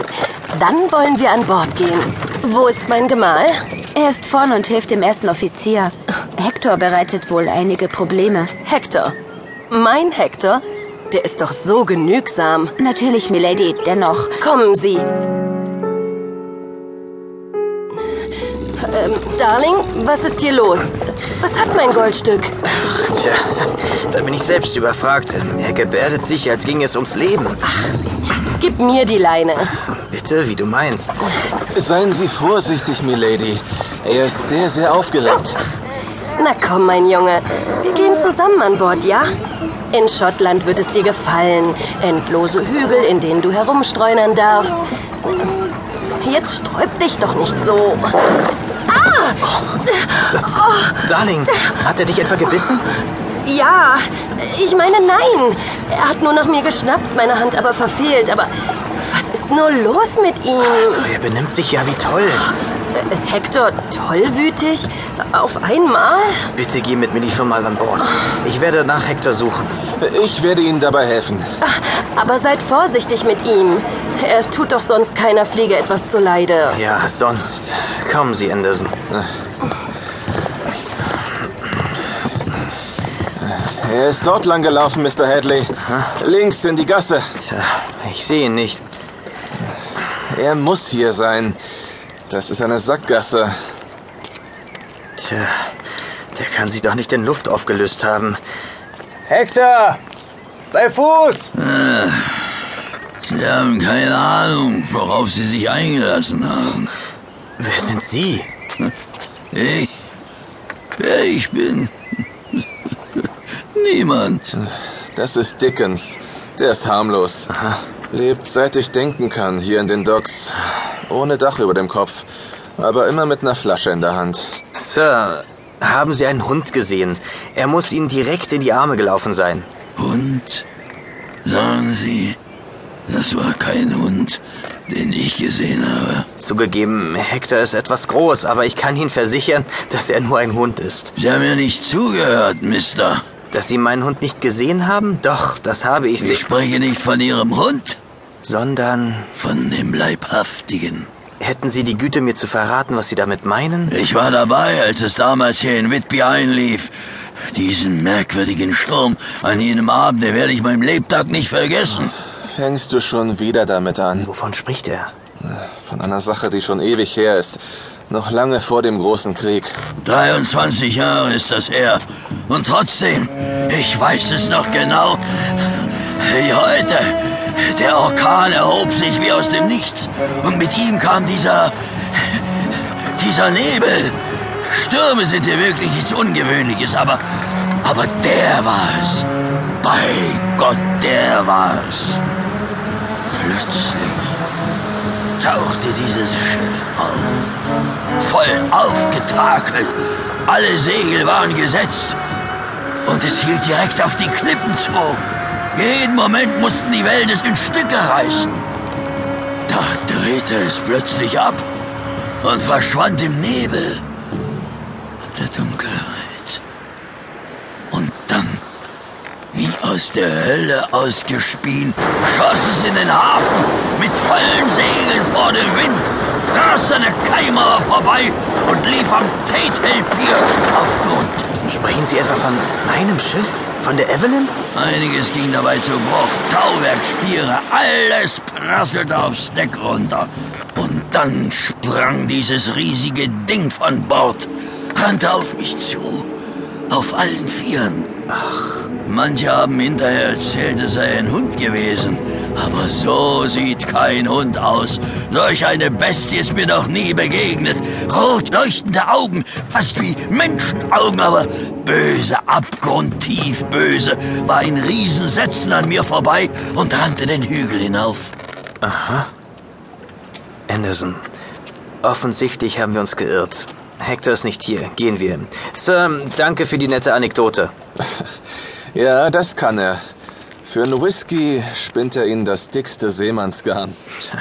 Dann wollen wir an Bord gehen. Wo ist mein Gemahl? Er ist vorn und hilft dem ersten Offizier. Hector bereitet wohl einige Probleme. Hector. Mein Hector? Der ist doch so genügsam. Natürlich, Milady, dennoch. Kommen Sie. Ähm, Darling, was ist hier los? Was hat mein Goldstück? Ach, tja, da bin ich selbst überfragt. Er gebärdet sich, als ginge es ums Leben. Gib mir die Leine. Bitte, wie du meinst. Seien Sie vorsichtig, Milady. Er ist sehr, sehr aufgeregt. Na komm, mein Junge. Wir gehen zusammen an Bord, ja? In Schottland wird es dir gefallen. Endlose Hügel, in denen du herumstreunern darfst. Jetzt sträub dich doch nicht so. Darling, hat er dich etwa gebissen? Ja, ich meine nein. Er hat nur nach mir geschnappt, meine Hand aber verfehlt. Aber was ist nur los mit ihm? Also, er benimmt sich ja wie toll. Äh, Hector, tollwütig? Auf einmal? Bitte geh mit Millie schon mal an Bord. Ich werde nach Hector suchen. Ich werde Ihnen dabei helfen. Aber seid vorsichtig mit ihm. Er tut doch sonst keiner Fliege etwas zuleide. Ja, sonst. Kommen Sie, Anderson. Er ist dort lang gelaufen, Mr. Hadley. Links in die Gasse. Tja, ich sehe ihn nicht. Er muss hier sein. Das ist eine Sackgasse. Tja, der kann sich doch nicht in Luft aufgelöst haben. Hector! Bei Fuß! Sie haben keine Ahnung, worauf Sie sich eingelassen haben. Wer sind Sie? Ich? Wer ich bin? Niemand. Das ist Dickens. Der ist harmlos. Lebt seit ich denken kann hier in den Docks. Ohne Dach über dem Kopf. Aber immer mit einer Flasche in der Hand. Sir, haben Sie einen Hund gesehen? Er muss Ihnen direkt in die Arme gelaufen sein. Hund? Sagen Sie, das war kein Hund, den ich gesehen habe. Zugegeben, Hector ist etwas groß, aber ich kann Ihnen versichern, dass er nur ein Hund ist. Sie haben mir nicht zugehört, Mister. Dass Sie meinen Hund nicht gesehen haben? Doch, das habe ich. Ich spreche nicht von Ihrem Hund, Sondern von dem Leibhaftigen. hätten Sie die Güte, mir zu verraten, was Sie damit meinen? Ich war dabei, als es damals hier in Whitby einlief. Diesen merkwürdigen Sturm an jenem Abend, den werde ich meinem Lebtag nicht vergessen. Fängst du schon wieder damit an? Wovon spricht er? Von einer Sache, die schon ewig her ist. Noch lange vor dem großen Krieg. 23 Jahre ist das her. Und trotzdem, ich weiß es noch genau. Wie heute. Der Orkan erhob sich wie aus dem Nichts. Und mit ihm kam dieser. dieser Nebel. Stürme sind ja wirklich nichts Ungewöhnliches, aber. aber der war es. Bei Gott, der war es. Plötzlich tauchte dieses Schiff auf. Voll aufgetakelt. Alle Segel waren gesetzt. Und es hielt direkt auf die Klippen zu. Jeden Moment mussten die Wellen es in Stücke reißen. Da drehte es plötzlich ab und verschwand im Nebel und der Dunkelheit. Und dann, wie aus der Hölle ausgespien, schoss es in den Hafen mit vollen Segeln vor dem Wind, raste eine Keimerer vorbei und lief am Tate Hill Pier auf Grund. Sprechen Sie etwa von meinem Schiff? Von der Evelyn? Einiges ging dabei zu Bruch, Tauwerk, Spiere, alles prasselte aufs Deck runter. Und dann sprang dieses riesige Ding von Bord, rannte auf mich zu, auf allen Vieren. Ach, manche haben hinterher erzählt, es sei ein Hund gewesen. Aber so sieht kein Hund aus. Solch eine Bestie ist mir noch nie begegnet. Rot leuchtende Augen, fast wie Menschenaugen, aber böse, abgrundtief böse, war in Riesensätzen an mir vorbei und rannte den Hügel hinauf. Anderson, offensichtlich haben wir uns geirrt. Hector ist nicht hier. Gehen wir. Sir, danke für die nette Anekdote. Ja, das kann er. Für einen Whisky spinnt er Ihnen das dickste Seemannsgarn.